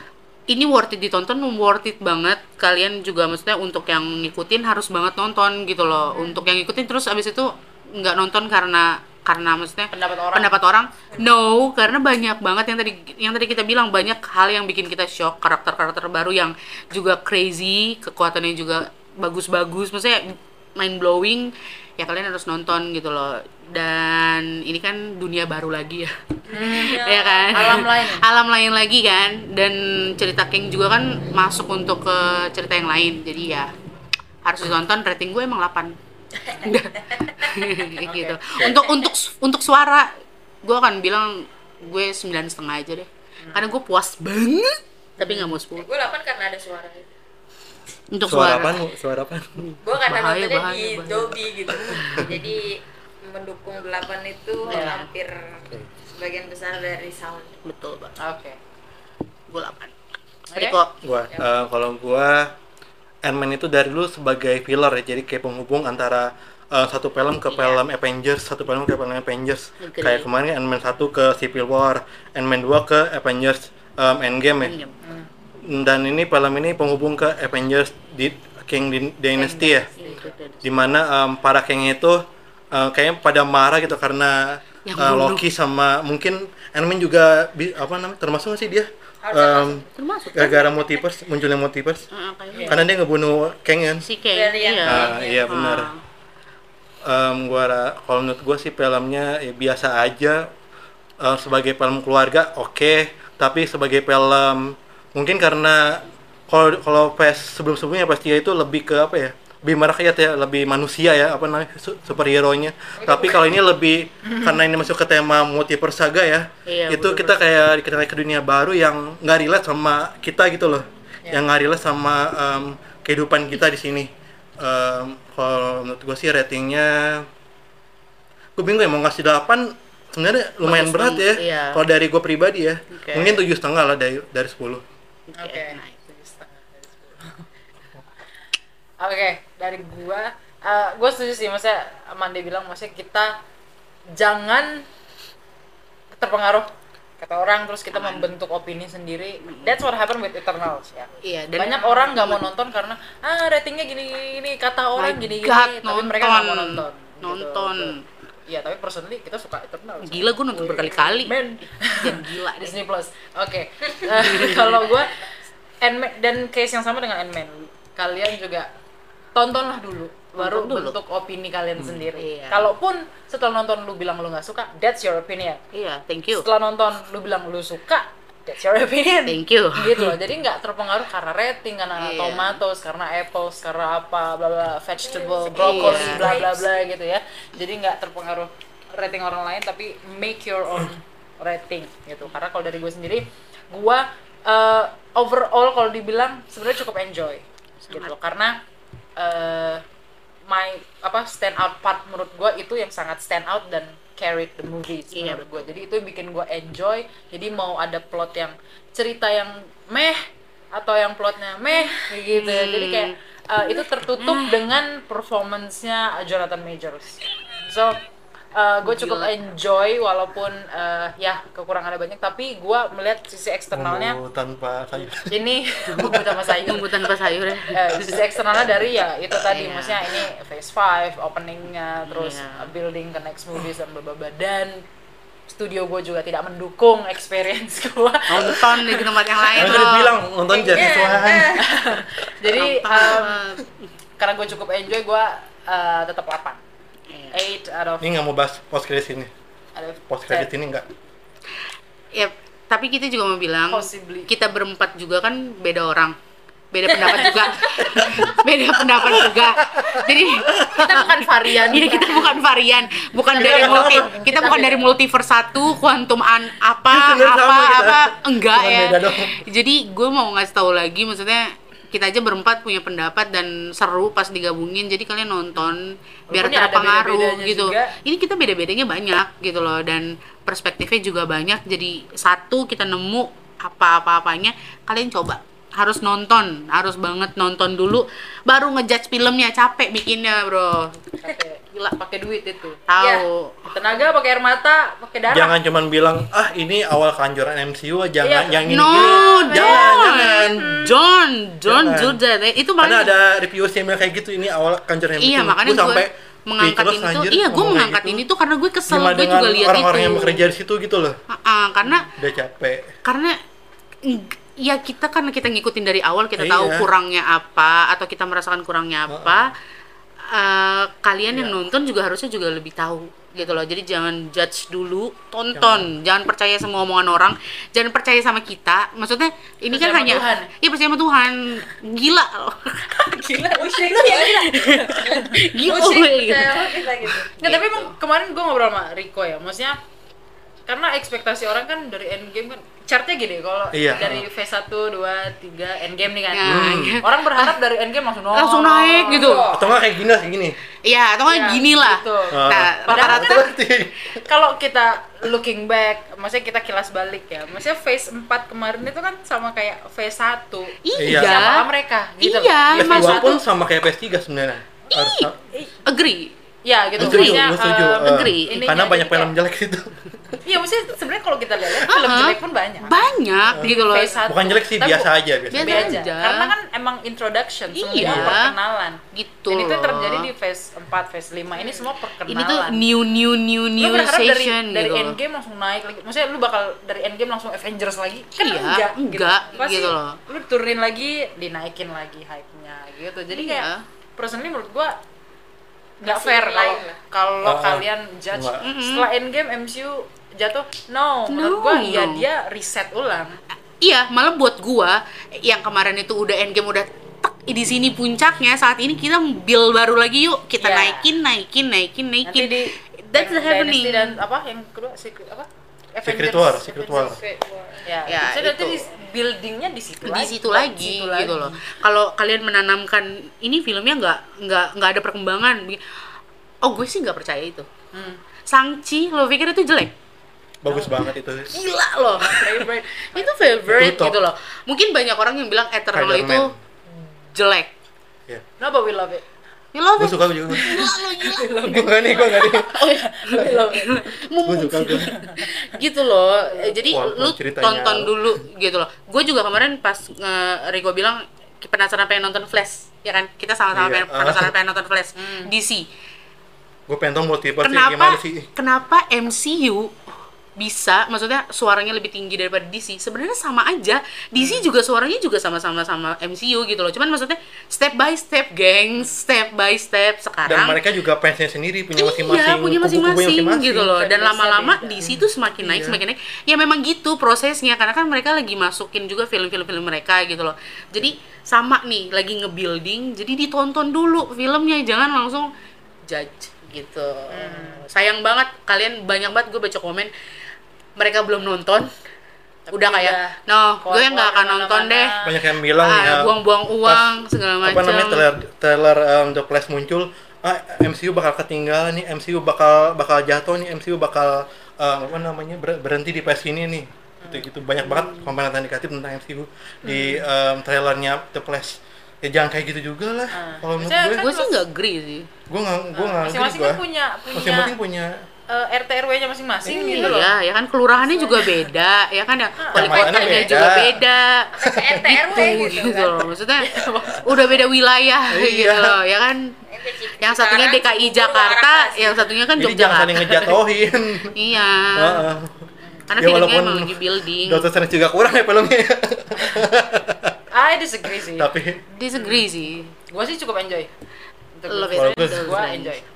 ini worth it ditonton worth it banget kalian juga maksudnya untuk yang ngikutin harus banget nonton gitu loh untuk yang ngikutin terus abis itu nggak nonton karena karena maksudnya Pendapat orang. pendapat orang no karena banyak banget yang tadi yang tadi kita bilang banyak hal yang bikin kita shock karakter karakter baru yang juga crazy kekuatannya juga bagus-bagus maksudnya mind blowing ya kalian harus nonton gitu loh dan ini kan dunia baru lagi ya ya kan Alam lain. alam lain lagi kan dan cerita King juga kan masuk untuk ke cerita yang lain jadi ya harus ditonton rating gue emang 8 Udah. gitu untuk untuk untuk suara gue akan bilang gue sembilan setengah aja deh karena gue puas banget tapi nggak mau 10 gue 8 karena ada suara untuk Suara suara, apa? Suara apa? gue karena Bahaya, nontonnya bahaya, di bahaya. Dolby gitu jadi mendukung 8 itu hampir sebagian besar dari sound betul banget Oke. gue 8 Oke. Riko Gua eh, kalau gua Ant-Man itu dari dulu sebagai filler ya, jadi kayak penghubung antara eh, satu film ke film Avengers, satu film ke film Iya. Avengers. Agree. Kayak kemarin kan Ant-Man 1 ke Civil War, Ant-Man 2 ke Avengers em, Endgame ya. Endgame. Dan ini film ini penghubung ke Avengers di King Din- Dynasty ya. dimana em, para kengnya itu eh, kayaknya pada marah gitu karena Yang eh, bunuh. Loki sama mungkin Ant-Man juga bi- apa namanya termasuk nggak sih dia Em, termasuk gara-gara multiverse munculnya multiverse Ah, kayaknya karena dia ngebunuh Kang kan si King Varian. iya Ah, iya benar Ah. Em, gua ra- kalau menurut gua sih filmnya ya biasa aja Eh, sebagai film keluarga oke tapi sebagai film mungkin karena kalau kalau PS sebelum-sebelumnya pasti itu lebih ke apa ya Bima Rakyat ya lebih manusia ya apa namanya su- superhero-nya. Tapi kalau ini lebih karena ini masuk ke tema multiverse saga ya. Iya, itu kita kayak dikenal ke dunia baru yang nggak relate sama kita gitu loh. Yang nggak relate sama em, kehidupan kita di sini. Em, kalau menurut gue sih ratingnya gue bingung ya mau ngasih 8 sebenarnya Bagus lumayan berat ya. banget, iya. Kalau dari gue pribadi ya. Oke. Mungkin tujuh setengah lah dari dari 10. Oke. nice. Tujuh setengah dari sepuluh. Oke, dari gua eh gua setuju sih maksudnya Mande bilang maksudnya kita jangan terpengaruh kata orang terus kita membentuk opini sendiri. That's what happened with Eternals ya. Iya, dan Banyak orang nggak mau nonton karena ah ratingnya gini gini kata My orang gini gini God, tapi nonton. mereka nggak mau nonton. gitu. Nonton. Iya, tapi personally kita suka Eternals. Gila, gua nonton berkali-kali. Men. Jangan gila deh. Disney Plus. Oke. Eh, kalau gue Ant-Man dan case yang sama dengan Ant-Man. Kalian juga tontonlah dulu baru Tonton dulu. bentuk opini kalian sendiri. iya. Kalaupun setelah nonton lu bilang lu nggak suka, that's your opinion. Iya, thank you. Setelah nonton lu bilang lu suka, that's your opinion. Thank you. Gitu loh. Jadi nggak terpengaruh karena rating, karena Iya. tomatoes, karena apples, karena apa, bla bla vegetable, broccoli, Iya. bla bla bla gitu ya. Jadi nggak terpengaruh rating orang lain tapi make your own rating gitu. Karena kalau dari gue sendiri, gue eh, overall kalau dibilang sebenarnya cukup enjoy gitu karena eh, my apa stand out part menurut gue itu yang sangat stand out dan carried the movie Iya, menurut gue jadi itu yang bikin gue enjoy jadi mau ada plot yang cerita yang meh atau yang plotnya meh kayak gitu Hmm. ya jadi kayak eh, itu tertutup dengan performance-nya Jonathan Majors so gue cukup enjoy walaupun eh, ya kekurangannya banyak tapi gue melihat Oh. sisi eksternalnya Bumbu tanpa sayur. ini bumbu sama sayur Tunggu tanpa sayur ya. eh, sisi eksternalnya dari ya itu tadi Iya. maksudnya ini phase 5 openingnya terus Iya. uh, building ke next movies dan blablabla dan studio gue juga tidak mendukung experience gue Nonton di tempat yang lain Kan loh. udah bilang nonton Iya. jadi Tuhan. Eh. Oh, jadi Nonton. um, karena gue cukup enjoy gue uh, tetap 8 Iya. 8 out of Ini nggak mau bahas post credit ini. out of Eh. Post credit 10. ini nggak. Ya, tapi kita juga mau bilang Possibly. kita berempat juga kan beda orang. Beda pendapat juga. beda pendapat juga. Jadi kita bukan varian gitu. Iya kita bukan varian, bukan dari nggak multi, sama. kita, bukan beda. dari multiverse satu, quantum an apa Sebenarnya apa sama kita. apa enggak Cuman ya. beda doang. Jadi gue mau ngasih tahu lagi, maksudnya kita aja berempat punya pendapat dan seru pas digabungin. Jadi kalian nonton biar Walaupun ya ada terpengaruh beda-bedanya gitu. juga. Ini kita beda-bedanya banyak gitu loh dan perspektifnya juga banyak. Jadi satu kita nemu apa-apa-apanya, kalian coba harus nonton, harus banget nonton dulu, baru ngejudge filmnya capek bikinnya bro, Pakai- gila pakai duit itu tahu. tenaga pakai air mata pakai darah Jangan cuman bilang ah ini awal kehancuran MCU, jangan Iya. yang ini No, Hmm. gini. Jangan, jangan. John, John, Jangan. Judah, itu Karena malah ada review yang kayak gitu ini awal kehancuran MCU. iya makanya Gua sampai gue mengangkat speechless, ini tuh, anjir, iya gue ngomong kayak mengangkat gitu. ini tuh karena gue kesel, Gimana gue dengan juga lihat itu. orang-orang yang bekerja di situ gitu loh. Ah, ah, karena Udah capek. karena ng- ya kita karena kita ngikutin dari awal kita Iya. tahu kurangnya apa atau kita merasakan kurangnya apa. eh, kalian yang nonton juga harusnya juga lebih tahu gitu loh. Jadi jangan judge dulu, tonton. Jangan, percaya sama omongan orang, jangan percaya sama kita. Maksudnya ini kan Percaya sama hanya Tuhan. iya percaya sama Tuhan. Gila loh. gila bullshit ya Gila. bullshit kita gitu Nggak, tapi emang kemarin gue ngobrol sama Riko ya, maksudnya karena ekspektasi orang kan dari endgame kan chartnya gini kalau Iya. Hmm. dari phase 1, 2, 3 endgame nih kan. Ya, iya. Orang berharap dari endgame langsung naik. Langsung naik gitu. Atau nggak kayak gini kayak gini. Iya, atau nggak Iya, gini lah. gitu. Nah, Ah. rata-rata Kalau kita looking back, maksudnya kita kilas balik ya. Maksudnya phase 4 kemarin itu kan sama kayak phase 1. iya. Sama mereka gitu. loh. Iya, Di emang phase PS2 satu- pun sama kayak PS3 sebenarnya. Harus- Agree. Ya gitu Setuju, maksudnya, gue setuju. eh, Eh, negeri. ininya Karena banyak jadi film kayak- jelek itu. Iya, maksudnya sebenarnya kalau kita lihat film Uh-uh. jelek pun banyak. Banyak gitu loh. Phase satu. Bukan jelek sih, Tapi biasa aja biasa. Biasa biasa aja. aja. Karena kan emang introduction semua Iya. perkenalan. Gitu Dan itu loh. terjadi di phase 4, phase 5. Ini semua perkenalan. Ini tuh new new new new lu berharap dari, session dari gitu. loh. endgame langsung naik lagi. Maksudnya lu bakal dari endgame langsung Avengers lagi? Kan Iya, enggak. enggak, Pasti gitu loh. Lu turunin lagi, dinaikin lagi hype-nya gitu. Jadi Iya. kayak personally menurut gua nggak Masih fair kalau lain lah. kalau Ah, kalian judge enggak. setelah endgame MCU jatuh no, No. menurut gua ya dia reset ulang Iya, malah buat gua yang kemarin itu udah endgame udah tek, di sini puncaknya saat ini kita bill baru lagi yuk kita Iya. naikin naikin naikin naikin nanti di that's Dynasty happening dan apa yang kedua secret apa Secret War, Secret War. gitu. Ya, Ya, itu nanti itu. di- buildingnya di situ di situ lagi, gitu loh. Kalau kalian menanamkan ini filmnya nggak nggak nggak ada perkembangan. Begi- Oh gue sih nggak percaya itu. Hmm. Sangchi lo pikir itu jelek? bagus banget itu Iya. Gila loh. Favorite. itu favorite Itu top. gitu loh. Mungkin banyak orang yang bilang Eternal Spider-Man. itu jelek. No, but we love it. You love gue it? suka gue juga gue gak nih gue gak nih We love it. Mum- gue suka gue gitu loh. Eh, Jadi Wah, lu ceritanya. tonton dulu gitu loh. Gue juga kemarin pas nge- Rego bilang penasaran pengen nonton Flash, ya kan? Kita sama-sama Iya. pengen- penasaran pengen nonton Flash. DC. gue pengen tau multiverse sih, kenapa gimana sih kenapa MCU bisa maksudnya suaranya lebih tinggi daripada DC sebenarnya sama aja DC Hmm. juga suaranya juga sama-sama sama MCU gitu loh cuman maksudnya step by step geng step by step dan sekarang mereka juga fansnya sendiri punya masing-masing iya punya kubu-kubunya masing-masing gitu loh dan iya, Fanbase-nya lama-lama beda. DC tuh semakin naik semakin naik ya memang gitu prosesnya karena kan mereka lagi masukin juga film-film film mereka gitu loh jadi sama nih lagi ngebuilding jadi ditonton dulu filmnya jangan langsung judge gitu Hmm. sayang banget kalian banyak banget gue baca komen mereka belum nonton Tapi udah kayak udah no gue keluar-keluar nggak akan nonton kemana-mana." deh banyak yang bilang Ah, ya buang-buang uang segala pas, apa macam namanya trailer trailer um, The Flash muncul ah, MCU bakal ketinggalan nih MCU bakal bakal jatuh nih MCU bakal um, apa namanya ber- berhenti di PS ini nih gitu gitu banyak banget komentar negatif tentang MCU di um, trailernya The Flash ya jangan kayak gitu juga lah kalau menurut Maksudnya gue kan gue sih nggak agree sih gue nggak gue nggak ngerti Masing-masing gua. kan punya punya masing-masing punya eh, RT RW-nya masing-masing gitu loh. Iya, ya kan kelurahannya juga beda, ya kan ya wali Kecamatannya kotanya beda. juga beda. RTRW Tuh, gitu gitu kan loh, maksudnya udah beda wilayah gitu Iya. loh, ya kan. gitu. Yang satunya DKI Jakarta, yang satunya kan jadi jangan saling Yogyakarta. ngejatohin Iya. Heeh. Karena Ya, filmnya walaupun emang lagi Iya. building. Doctor Strange juga kurang ya filmnya I disagree sih. tapi Disagree sih. Gue sih cukup enjoy. Untuk Love it. Bagus. Gue enjoy.